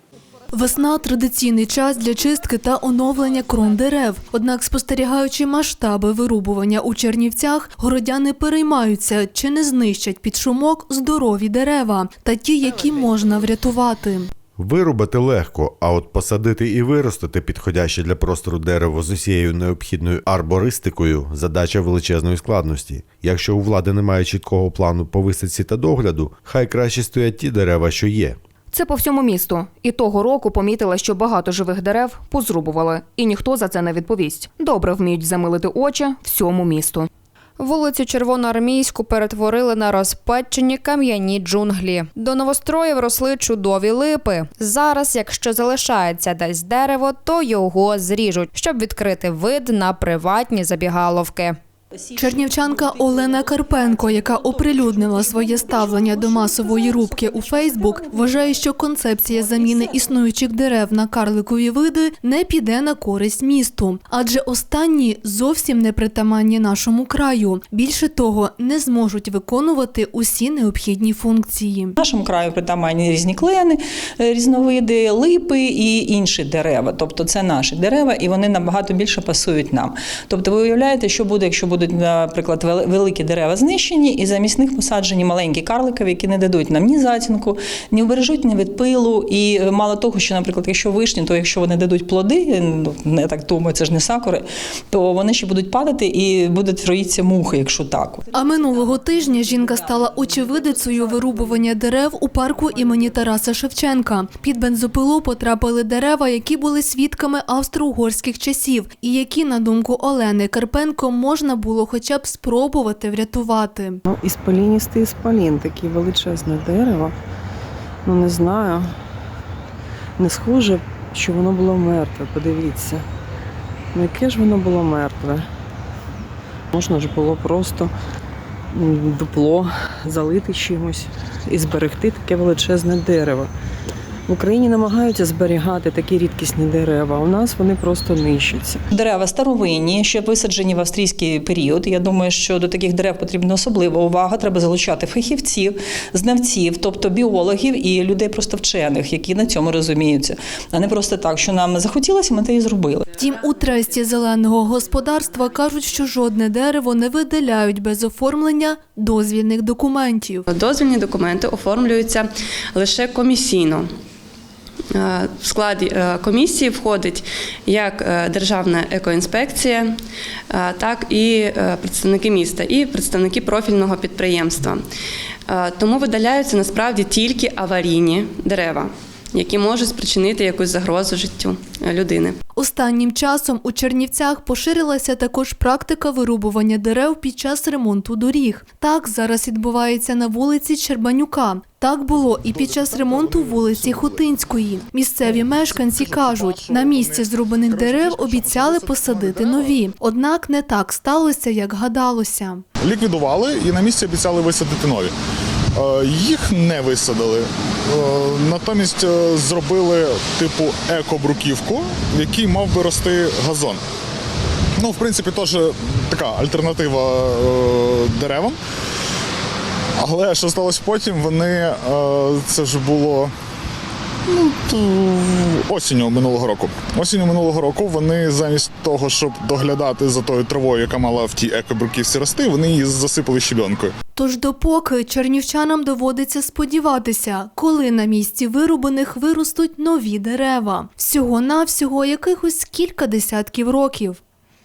Весна традиційний час для чистки та оновлення крон дерев. Однак, спостерігаючи масштаби вирубування у Чернівцях, городяни переймаються, чи не знищать під шумок здорові дерева та ті, які можна врятувати. Вирубати легко, а от посадити і виростити підходяще для простору дерево з усією необхідною арбористикою задача величезної складності. Якщо у влади немає чіткого плану по висадці та догляду, хай краще стоять ті дерева, що є. Це по всьому місту. І того року помітила, що багато живих дерев позрубували, і ніхто за це не відповість. Добре вміють замилити очі всьому місту. Вулицю Червоноармійську перетворили на розпечені кам'яні джунглі. До новостроїв росли чудові липи. Зараз, якщо залишається десь дерево, то його зріжуть, щоб відкрити вид на приватні забігаловки. Чернівчанка Олена Карпенко, яка оприлюднила своє ставлення до масової рубки у Фейсбук, вважає, що концепція заміни існуючих дерев на карликові види не піде на користь місту, адже останні зовсім не притаманні нашому краю. Більше того, не зможуть виконувати усі необхідні функції. Нашому краю притаманні різні клени, е, різновиди, липи і інші дерева. Тобто це наші дерева, і вони набагато більше пасують нам. Тобто, ви уявляєте, що буде, якщо будуть, наприклад, вели- великі дерева знищені, і замість них посаджені маленькі карликові, які не дадуть нам ні затінку, ні вбережуть ні від пилу. І е, мало того, що, наприклад, якщо вишні, то якщо вони дадуть плоди, ну не так думаю, це ж не сакури, то вони ще будуть падати і будуть роїтися мухи, якщо так. А минулого тижня жінка стала очевидицею вирубування дерев у парку імені Тараса Шевченка. Під бензопилу потрапили дерева, які були свідками австро-угорських часів, і які, на думку Олени Карпенко, можна було хоча б спробувати врятувати. Ну, ісполіністий ісполін, таке величезне дерево. Ну, не знаю. Не схоже, що воно було мертве, подивіться. Ну, яке ж воно було мертве? Можна ж було просто дупло залити чимось і зберегти таке величезне дерево. В Україні намагаються зберігати такі рідкісні дерева, у нас вони просто нищаться. Дерева старовинні, ще висаджені в австрійський період. Я думаю, що до таких дерев потрібна особлива увага. Треба залучати фахівців, знавців, тобто біологів і людей просто вчених, які на цьому розуміються. А не просто так, що нам захотілося, ми те і зробили. Втім, у тресті зеленого господарства кажуть, що жодне дерево не видаляють без оформлення дозвільних документів. Дозвільні документи оформлюються лише комісійно. Е, В складі е, комісії входить як е, Державна екоінспекція, так і представники міста, і представники профільного підприємства. Тому видаляються насправді тільки аварійні дерева, які можуть спричинити якусь загрозу життю е, людини. Останнім часом у Чернівцях поширилася також практика вирубування дерев під час ремонту доріг. Так зараз відбувається на вулиці Щербанюка. Так було і під час ремонту вулиці Хотинської. Місцеві мешканці кажуть, на місці зрубаних дерев обіцяли посадити нові. Однак не так сталося, як гадалося. ліквідували і на місці обіцяли висадити нові. Е, Їх не висадили. Е, Натомість е, зробили типу екобруківку, в якій мав би рости газон. Ну, в принципі, теж така альтернатива деревам. Але що сталося потім, вони це ж було ну, т- осінню минулого року. Осінню минулого року вони замість того, щоб доглядати за тою травою, яка мала в тій екобруківці рости, вони її засипали щебенкою. Тож допоки чернівчанам доводиться сподіватися, коли на місці вирубаних виростуть нові дерева. Всього-навсього якихось кілька десятків років.